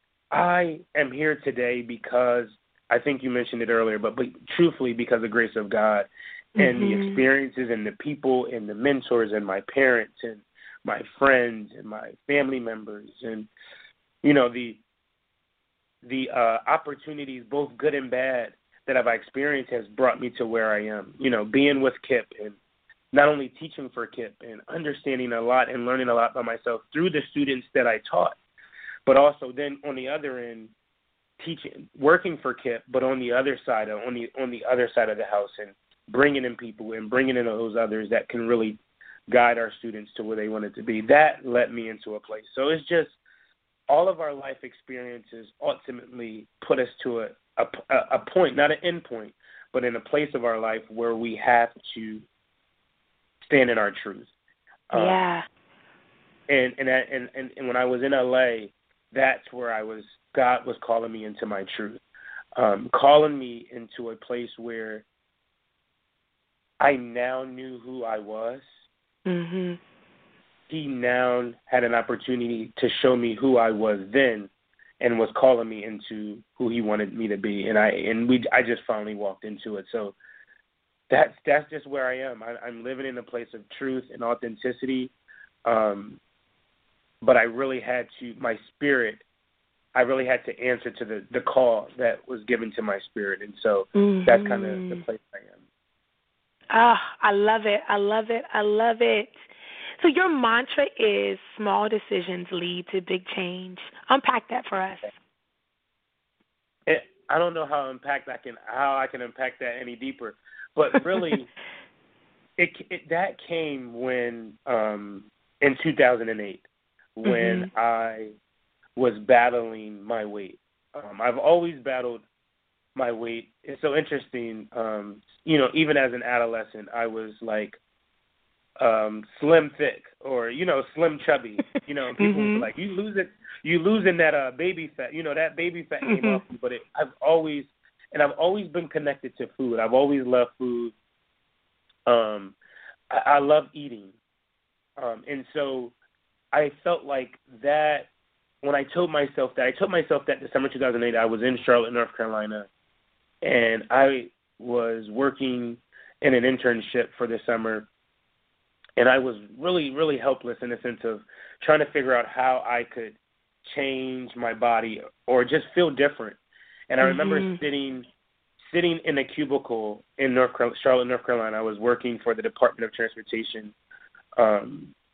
I am here today because I think you mentioned it earlier, but, but truthfully because of the grace of God and the Mhm. experiences and the people and the mentors and my parents and my friends and my family members and you know the the uh opportunities both good and bad that I've experienced has brought me to where I am. You know, being with KIPP and not only teaching for KIPP and understanding a lot and learning a lot by myself through the students that I taught but also then on the other end teaching working for KIPP but on the other side of, on the on the other side of the house and bringing in people and bringing in those others that can really guide our students to where they want it to be that led me into a place so it's just all of our life experiences ultimately put us to a a, a point not an end point but in a place of our life where we have to stand in our truth Um, yeah. and and and and, and when I was in LA, that's where I was. God was calling me into my truth, um, calling me into a place where I now knew who I was. Mhm. He now had an opportunity to show me who I was then, and was calling me into who he wanted me to be. And I and we I just finally walked into it. So that's that's just where I am. I, I'm living in a place of truth and authenticity. Um, but I really had to my spirit. I really had to answer to the the call that was given to my spirit, and so that's kind of the place I am. Ah, I love it. I love it. I love it. So your mantra is small decisions lead to big change. Unpack that for us. It, I don't know how impact I can how I can impact that any deeper, but really, it, it that came when um in 2008 when Mhm. I was battling my weight. Um, I've always battled my weight. It's so interesting. Um, you know, even as an adolescent, I was like um slim thick or you know slim chubby you know people Mhm. like you lose it you losing that uh baby fat you know that baby fat came Mhm. off but it, i've always and i've always been connected to food i've always loved food um i, I love eating um and so i felt like that when i told myself that i told myself that december 2008 i was in charlotte north carolina and i was working in an internship for the summer and I was really, really helpless in the sense of trying to figure out how I could change my body or just feel different. And I remember Mhm. sitting sitting in a cubicle in North Carolina, Charlotte, North Carolina. I was working for the Department of Transportation um,